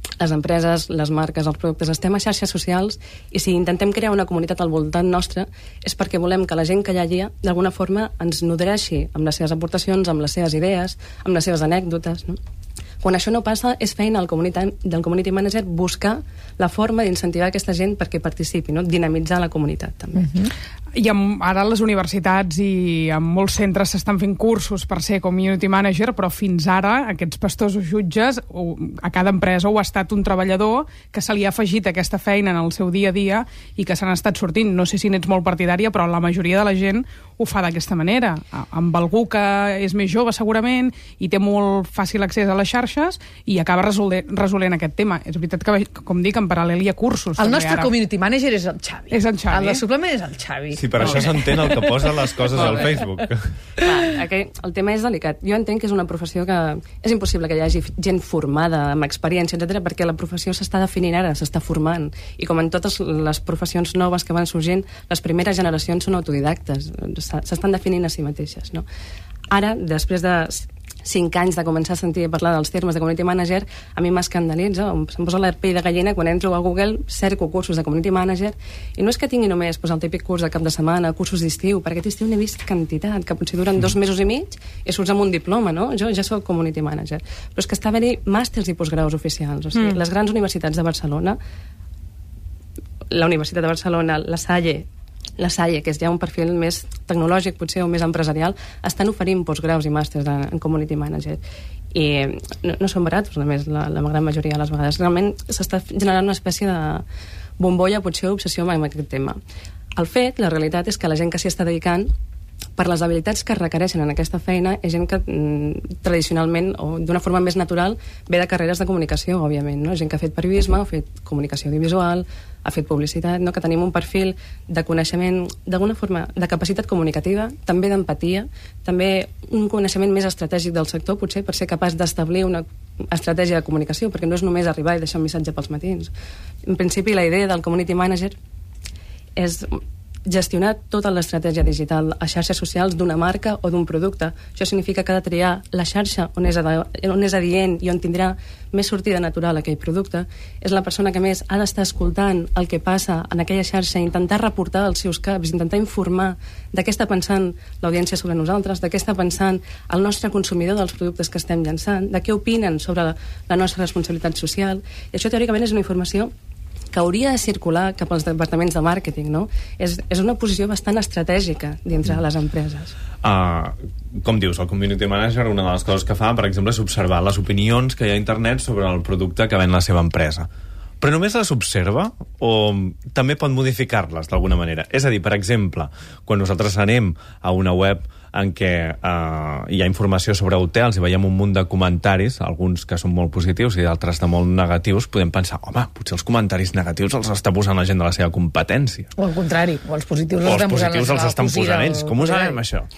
les empreses, les marques, els productes, estem a xarxes socials i si intentem crear una comunitat al voltant nostre és perquè volem que la gent que hi hagi d'alguna forma ens nodreixi amb les seves aportacions, amb les seves idees, amb les seves anècdotes. No? Quan això no passa, és feina del community, del community manager buscar la forma d'incentivar aquesta gent perquè participi, no? dinamitzar la comunitat també. Mm -hmm. I amb, ara les universitats i en molts centres s'estan fent cursos per ser community manager, però fins ara aquests pastors o jutges, o, a cada empresa ho ha estat un treballador que se li ha afegit aquesta feina en el seu dia a dia i que s'han estat sortint. No sé si n'ets molt partidària, però la majoria de la gent ho fa d'aquesta manera. Amb algú que és més jove, segurament, i té molt fàcil accés a les xarxes i acaba resolent, resolent aquest tema. És veritat que, com dic, en paral·lel hi ha cursos. El nostre ara. community manager és el Xavi. És el Xavi. El del suplement és el Xavi. Sí, per això s'entén el que posa les coses al Facebook. Clar, aquell, el tema és delicat. Jo entenc que és una professió que és impossible que hi hagi gent formada, amb experiència, etc perquè la professió s'està definint ara, s'està formant. I com en totes les professions noves que van sorgint, les primeres generacions són autodidactes, s'estan definint a si mateixes. No? Ara, després de cinc anys de començar a sentir parlar dels termes de community manager, a mi m'escandalitza, em- posa la pell de gallina quan entro a Google, cerco cursos de community manager, i no és que tingui només pues, el típic curs de cap de setmana, cursos d'estiu, perquè aquest estiu n'he vist quantitat, que potser duren dos mesos i mig i surts amb un diploma, no? Jo ja sóc community manager. Però és que està havent-hi màsters i postgraus oficials. O sigui, mm. les grans universitats de Barcelona la Universitat de Barcelona, la Salle, la Salle, que és ja un perfil més tecnològic, potser, o més empresarial, estan oferint postgraus i màsters en, en Community Manager. I no, no són barats, a més, la, la gran majoria de les vegades. Realment s'està generant una espècie de bombolla, potser obsessió amb aquest tema. El fet, la realitat, és que la gent que s'hi està dedicant per les habilitats que es requereixen en aquesta feina és gent que mm, tradicionalment o d'una forma més natural ve de carreres de comunicació, òbviament, no? gent que ha fet periodisme, ha fet comunicació audiovisual, ha fet publicitat, no? que tenim un perfil de coneixement, d'alguna forma, de capacitat comunicativa, també d'empatia, també un coneixement més estratègic del sector, potser per ser capaç d'establir una estratègia de comunicació, perquè no és només arribar i deixar un missatge pels matins. En principi, la idea del community manager és gestionar tota l'estratègia digital a xarxes socials d'una marca o d'un producte. Això significa que ha de triar la xarxa on és, on és adient i on tindrà més sortida natural aquell producte. És la persona que més ha d'estar escoltant el que passa en aquella xarxa, intentar reportar els seus caps, intentar informar de què està pensant l'audiència sobre nosaltres, de què està pensant el nostre consumidor dels productes que estem llançant, de què opinen sobre la nostra responsabilitat social. I això teòricament és una informació que hauria de circular cap als departaments de màrqueting, no? És, és una posició bastant estratègica dintre de les empreses. Uh, com dius, el community manager, una de les coses que fa, per exemple, és observar les opinions que hi ha a internet sobre el producte que ven la seva empresa. Però només les observa o també pot modificar-les d'alguna manera? És a dir, per exemple, quan nosaltres anem a una web en què uh, hi ha informació sobre hotels i veiem un munt de comentaris, alguns que són molt positius i d'altres de molt negatius, podem pensar, home, potser els comentaris negatius els està posant la gent de la seva competència. O al contrari, o els positius O els estan posant positius els estan posant ells. Com ho sabem, això?